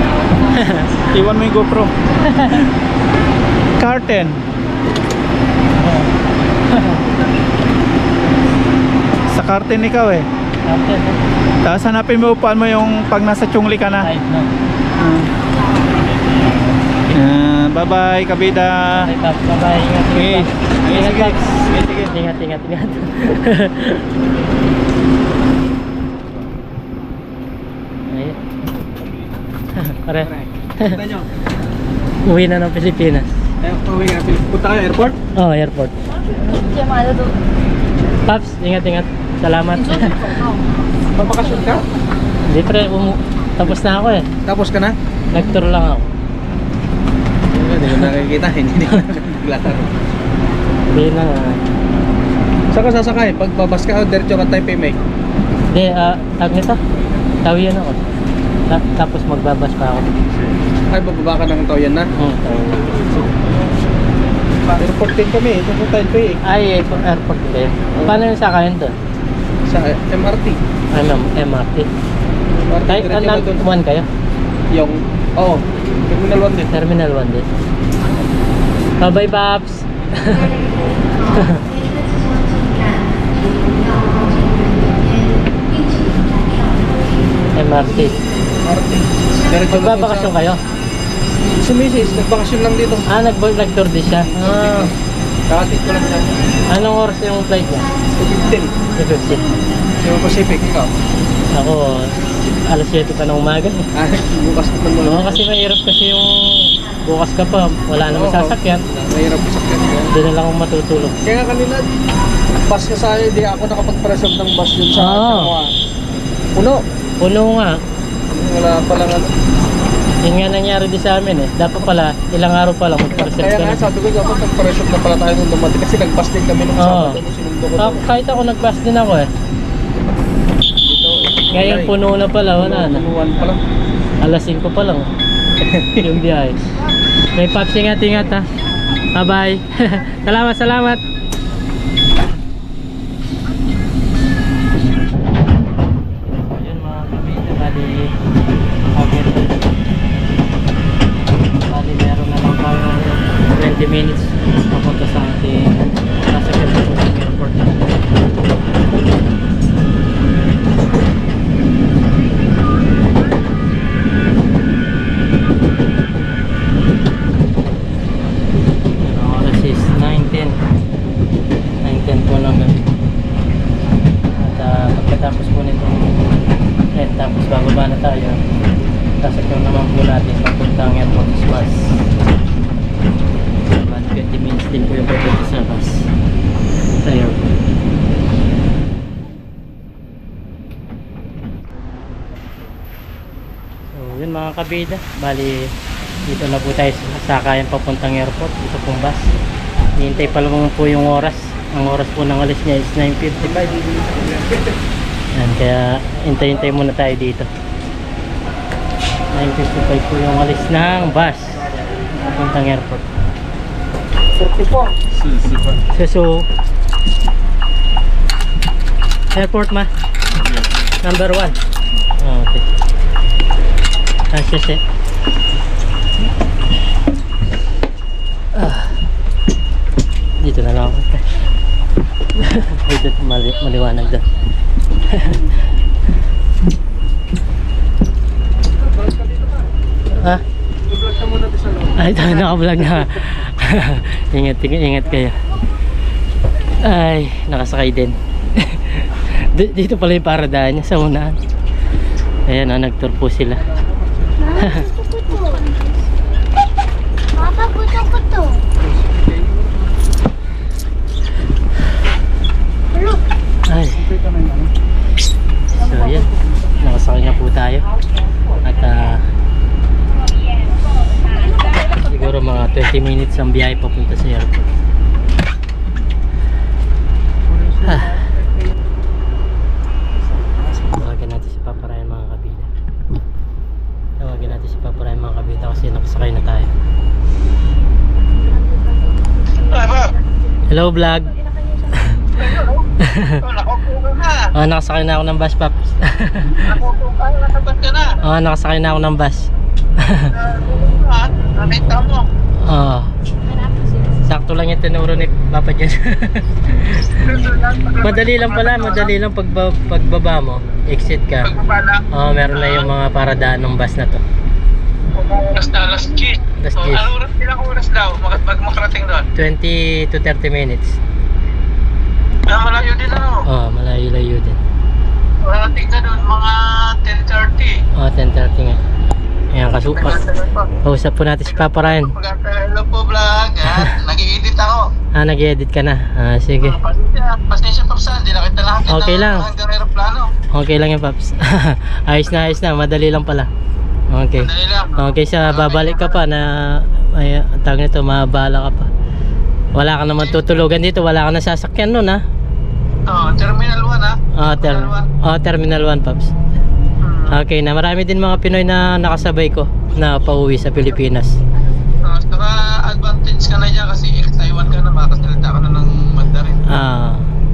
Iwan mo yung GoPro. Curtain. Sa curtain ikaw eh. No? Tapos hanapin mo upuan mo yung pag nasa chungli ka na. Side, no? Bye-bye, kabida. Bye, Pops. Bye-bye. Ingat, Okay. ingat. Ingat. Pops. Sige, sige. Ingat, ingat, ingat. Pare. Uwi na ng Pilipinas. Eh, pauwi nga. Punta kayo airport? Oh, airport. Pops, ingat, ingat. Salamat. Babakasyon ka? Hindi pre, umu tapos na ako eh. Tapos ka na? Nag-tour lang ako. Hindi ko nakikita. Hindi ko nakikita. Hindi na nga. Saan ka sasakay? Pag babas ka, diretso ka tayo May. Hindi, ah, tag nito. Tawian ako. Ta- tapos magbabas pa ako. Ay, bababa ka ng Taoyan na. Hmm, tawian. Airport din kami, ito po tayo eh. Ay, airport, airport din kayo. Paano yung sakayan doon? Sa eh, MRT. Ano, MRT. MRT, Kahit diretso ka dun. one kayo? Yung, oo, Terminal 1 din. Terminal 1 din. Bye-bye, Paps! Martes. Martes. Diretso na po Magbabakasyon sa- kayo? Si Mrs. Nagbakasyon lang dito. Ah, nag nag-tour din siya. Ah, Kakatid ko lang siya. anong oras yung flight niya? 2.15. 2.15. Sa Pacific, ikaw. Ako, alas 7 pa ng umaga. Eh. Ah, bukas ko pa Oo, kasi mahirap kasi yung bukas ka pa, wala namang sasakyan. Mahirap sa kanya. Doon na lang ako matutulog. Kaya nga kanina, bus ka sa akin, di ako nakapag-preserve ng bus yun sa Ah. akin. Puno. Puno nga. Wala palang ano. Yun nga nangyari din sa amin eh. Dapat pala, ilang araw pa lang mag-present Kaya ka nga na. sabi ko dapat nag-present na pala tayo nung dumating kasi nag-bus din kami nung Oo. Sabado nung sinundo ko. Ako, kahit ako nag-bus din ako eh. Dito. Ngayon puno na pala, wala na. Punuan pa lang. Alas 5 pa lang. yung biyahe. May paps, ingat-ingat ha. Bye-bye. salamat, salamat. Tayo 20 minutes papunta sa ating nasa Quezon Airport. Ang oras is 9.10 9.10 po lang gabi at ah, pagkatapos po nito eh, tapos bababa na tayo sasakyan naman po natin papuntang airport is bus about 20 minutes din po yung papunta sa bus sa airport So, yun mga kabida. Bali, dito na po tayo sa sakayan papuntang airport. Ito pong bus. Hihintay pa lang po yung oras. Ang oras po ng alis niya is 9.55. Yan, kaya hintay-hintay muna tayo dito. 9.55 po yung alis ng bus papuntang airport. 44. So, so airport ma? Number 1. Oh, okay. Ah, sisi. Ah. Dito na lang ako. Dito mali maliwanag doon. ah? Vlog sa loob. Ay, tayo naka-vlog na. ingat, ingat, ingat kayo. Ay, nakasakay din. Dito pala yung paradaan niya sa unahan. Ayan, oh, nag-tour po sila. Papa, gusto ko to. Ay, so ayan. Nakasakay na po tayo. At ah, siguro mga 20 minutes ang biyahe papunta sa airport. Ah. Tawagan natin si Papa Ryan mga kabida. Tawagan natin si Papa Ryan mga kabida kasi nakasakay na tayo. Ay, ba? Hello vlog. Oh, nakasakay na ako ng bus, Paps. Nakupo ka na. Oh, nakasakay na ako ng bus. Ah, nakita mo. Oo. Sakto lang yung tinuro ni Papa dyan. madali lang pala, madali lang pagba, pagbaba mo. Exit ka. Pagbabala. Oo, meron na yung mga paradaan ng bus na to. Oras na alas 10. Alas Oh, 10. Ano oras? Ilang oras daw? Mag pag makarating doon? 20 to 30 minutes. Ah, malayo din ano. Oo, malayo-layo din. Makarating ka doon mga 10.30. Oo, 10.30 nga. Ayan, pa. kausap po natin si Papa Ryan. Hello po vlog. Ah, nag-i-edit ako. Ah, nag-edit ka na. Ah, sige. Ah, Pasensya, pasensya pa sa, hindi na kita nakakita Okay lang. hanggang aeroplano. Okay lang yan, Paps. ayos na, ayos na. Madali lang pala. Okay. Okay, sa babalik ka pa na ay tawag nito, mabala ka pa. Wala ka naman tutulugan dito, wala ka na sasakyan nun ha. Oh, Terminal 1 ha? Ah, ter ah, Terminal 1, Paps. Okay na, marami din mga Pinoy na nakasabay ko na pauwi sa Pilipinas. Uh, saka advantage ka na dyan kasi ex-Taiwan ka na, makasalita ka na ng Mandarin. Ah,